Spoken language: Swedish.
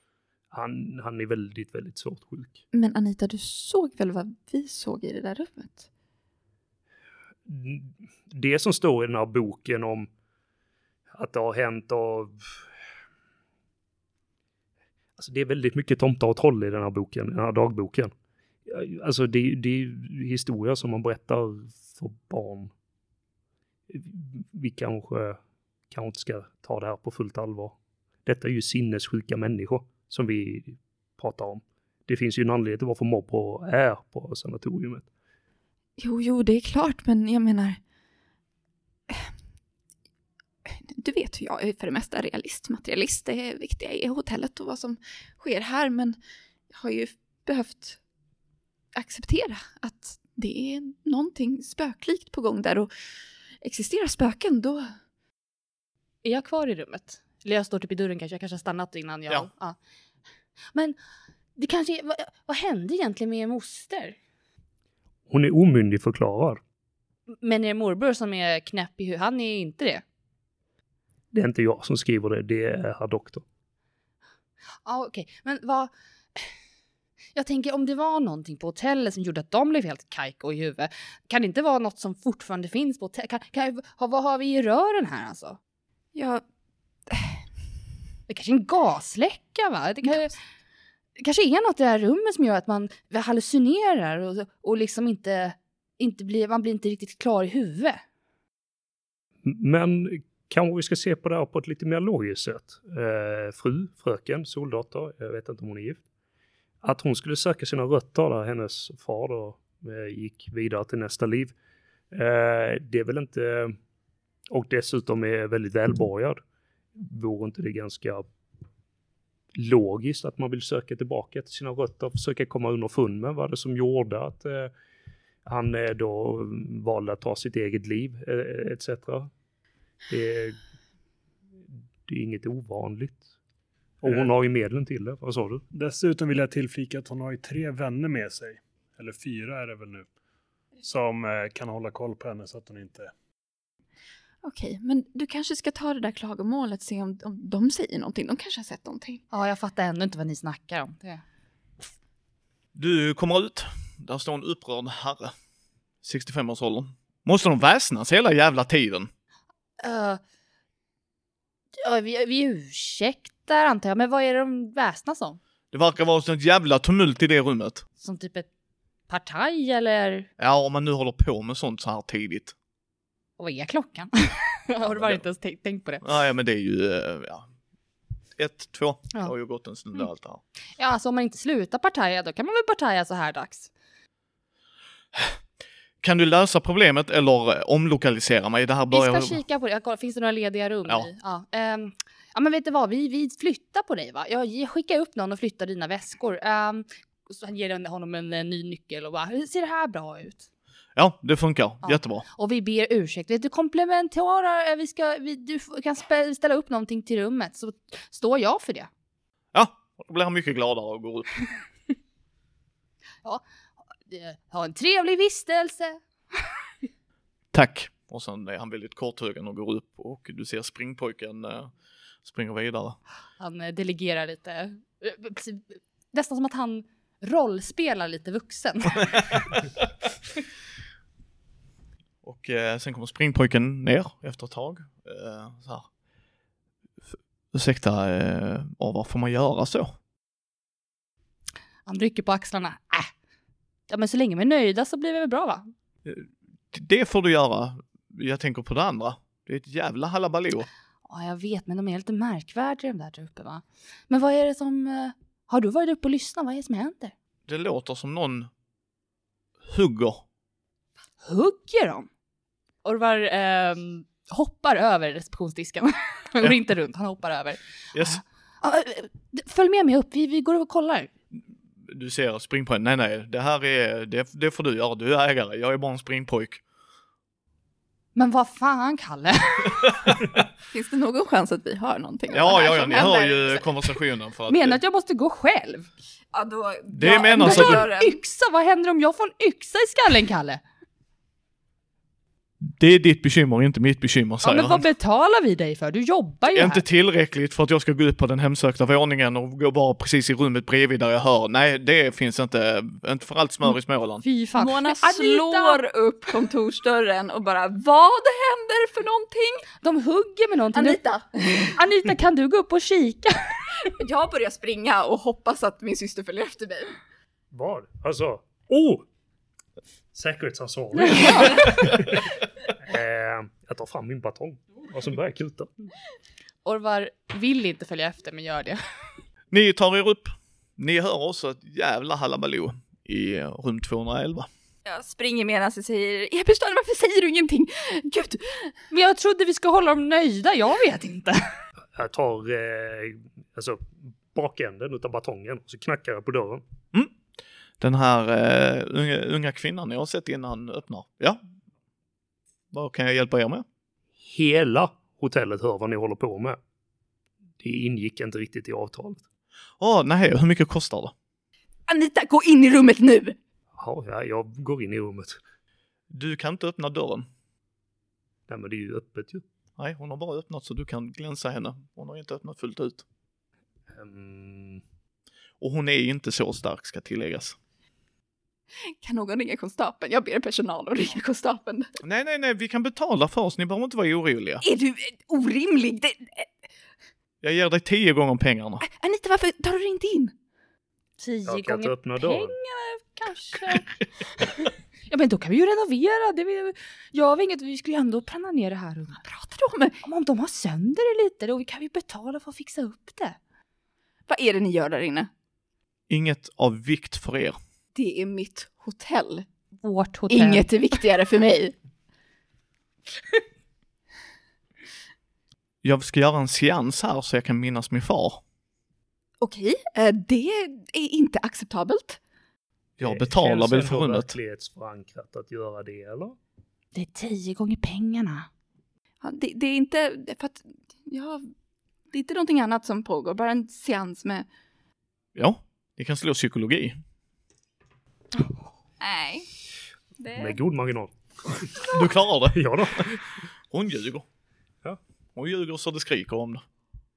Han, han är väldigt, väldigt svårt sjuk. Men Anita, du såg väl vad vi såg i det där rummet? det som står i den här boken om att det har hänt av... Alltså det är väldigt mycket tomtar och troll i den här boken, den här dagboken. Alltså det, det är historia som man berättar för barn. Vi kanske, kanske inte ska ta det här på fullt allvar. Detta är ju sinnessjuka människor som vi pratar om. Det finns ju en anledning till varför Mobro är på sanatoriumet. Jo, jo, det är klart, men jag menar... Du vet hur jag är för det mesta realist, materialist. Det viktiga är hotellet och vad som sker här, men jag har ju behövt acceptera att det är någonting spöklikt på gång där och existerar spöken, då... Är jag kvar i rummet? Eller jag står typ i dörren kanske, jag kanske har stannat innan jag... Ja. Ja. Men det kanske, vad, vad hände egentligen med er moster? Hon är omyndigförklarad. Men er morbror som är knäpp i huvudet, han är inte det? Det är inte jag som skriver det, det är herr doktor. Ja, okej. Men vad... Jag tänker om det var någonting på hotellet som gjorde att de blev helt kajko i huvudet. Kan det inte vara något som fortfarande finns på hotellet? Kan, kan, ha- vad har vi i rören här alltså? Ja, Det kanske är en gasläcka va? Det, kan, det kanske är något i det här rummet som gör att man hallucinerar och, och liksom inte, inte blir, man blir inte riktigt klar i huvudet. Men kanske vi ska se på det här på ett lite mer logiskt sätt. Eh, fru, fröken, soldotter, jag vet inte om hon är gift. Att hon skulle söka sina rötter där hennes far då eh, gick vidare till nästa liv. Eh, det är väl inte, och dessutom är väldigt välborgad. Vore inte det ganska logiskt att man vill söka tillbaka till sina rötter och försöka komma underfund med vad det som gjorde att eh, han eh, då valde att ta sitt eget liv eh, etc. Det är, det är inget ovanligt. Och hon har ju medlen till det, vad sa du? Dessutom vill jag tillflika att hon har ju tre vänner med sig. Eller fyra är det väl nu. Som eh, kan hålla koll på henne så att hon inte... okej. Men du kanske ska ta det där klagomålet och se om, om de säger någonting. De kanske har sett någonting. Ja, jag fattar ändå inte vad ni snackar om. Det. Du kommer ut. Där står en upprörd herre. 65-årsåldern. Måste de väsnas hela jävla tiden? Uh, ja, vi, vi ursäktar antar jag, men vad är det de väsnas om? Det verkar vara sånt jävla tumult i det rummet. Som typ ett partaj eller Ja, om man nu håller på med sånt så här tidigt. Och vad är klockan? Har du bara inte ens tänkt, på det? Nej, men det är ju, eh, ja. Ett, två. Det Ja. har ju gått en stund Mm. allt det här. Ja, alltså om man inte slutar partaja, då kan man väl partaja så här dags. Kan du lösa problemet eller eh, omlokalisera mig? Det här Vi börjar... ska kika på det. Jag kollar, Finns det några lediga rum? Ja. Ja. ehm, ja, men vet du vad? Vi, vi flyttar på dig, va? Jag skickar upp någon och flyttar dina väskor. Um, så ger den- honom en, eh, ny nyckel och bara, "Hur ser det här bra ut? Ja, det funkar. Ja. Jättebra. Och vi ber ursäkt. Du, komplementara, eh, vi ska, vi, du kan ställa upp någonting till rummet så står jag för det. Ja, då blir han mycket gladare och går upp. Eh, Ha en trevlig vistelse. Tack. Och sen är han väldigt korthuggen och går upp och du ser springpojken eh, springer vidare. Han eh, delegerar lite. Nästan som att han rollspelar lite vuxen. Och eh, sen kommer springpojken ner efter ett tag. Eh, så här. Ursäkta, eh, Orvar, får man göra så? Han rycker på axlarna. Äh. Ja men så länge vi är nöjda så blir det väl bra va? Det får du göra. Jag tänker på det andra. Det är ett jävla halabaloo. Ja jag vet men de är lite märkvärdiga de där där uppe va? Men vad är det som... eh, Har du varit uppe och lyssnat? Vad är det som händer? Det låter som någon hugger. Hugger de? Orvar ehm, hoppar över receptionsdisken. han går inte runt, han hoppar över. Yes. Eh, d- följ med mig upp, vi, vi går och kollar. Du ser springpojken. Nej, nej, det här är, det, det får du göra. Du är ägare. Jag är bara en springpojk. Men vad fan Kalle? Finns det någon chans att vi hör någonting? Ja, ja, ja, ni hör ju konversationen för att... Menar att jag måste gå själv? Ja, då, Det ja, menar så att. Yxa, vad händer om jag får en yxa i skallen Kalle? Det är ditt bekymmer, inte mitt bekymmer, Ja, säger men han. vad betalar vi dig för? Du jobbar ju Inte här. tillräckligt för att jag ska gå upp på den hemsökta våningen och gå bara precis i rummet bredvid där jag hör. Nej, det finns inte. Inte för allt smör i Småland. Fy fan. Mona Men slår upp kontorsdörren och bara Vad händer för någonting? De hugger med någonting. Anita! Anita, kan du gå upp och kika? Jag börjar springa och hoppas att min syster följer efter mig. Vad? Alltså, oh! Säkerhetsansvarig. eh, jag tar fram min batong och så börjar jag kuta. Orvar vill inte följa efter, men gör det. Ni tar er upp. Ni hör också ett jävla halabaloo i rum 211. Jag springer medan jag säger Eberstein varför säger du ingenting? Gud! Men jag trodde vi ska hålla dem nöjda, jag vet inte. Jag tar eh, alltså, bakänden utav batongen och så knackar jag på dörren. Den här eh, unga, unga kvinnan jag har sett innan öppnar. Ja. Vad kan jag hjälpa er med? Hela hotellet hör vad ni håller på med. Det ingick inte riktigt i avtalet. Åh, nej, hur mycket kostar det? Anita, gå in i rummet nu! Ja, ja, jag går in i rummet. Du kan inte öppna dörren. Nej, men det är ju öppet ju. Nej, hon har bara öppnat så du kan glänsa henne. Hon har inte öppnat fullt ut. Ehm, Och hon är inte så stark ska tilläggas. Kan någon ringa konstapeln? Jag ber personal att ringa konstapeln. Nej, nej, nej, vi kan betala för oss. Ni behöver inte vara oroliga. Är du eh, orimlig? Det, Jag ger dig tio gånger pengarna. Anita, varför tar du inte in? Tio jag kan gånger öppna dörren. pengar kanske. ja men då kan vi ju renovera. Det vi, gör vi inget, vi skulle ju ändå bränna ner det här rummet. Vad pratar du om? Om, om de har sönder det lite då kan vi betala för att fixa upp det. Vad är det ni gör där inne? Inget av vikt för er. Det är mitt hotell. Vårt hotell. Inget är viktigare för mig. Jag ska göra en seans här så jag kan minnas min far. Okej, eh, det är inte acceptabelt. Jag det betalar väl för rummet. verklighetsförankrat att göra det, eller? Det är tio gånger pengarna. Ja, det, det är inte, för att, ja, det är inte någonting annat som pågår, bara en seans med... Ja, ni kan slå psykologi. Nej. Det... Med god marginal. Du klarar det. Ja då. Hon ljuger. Ja. Hon ljuger så det skriker om det.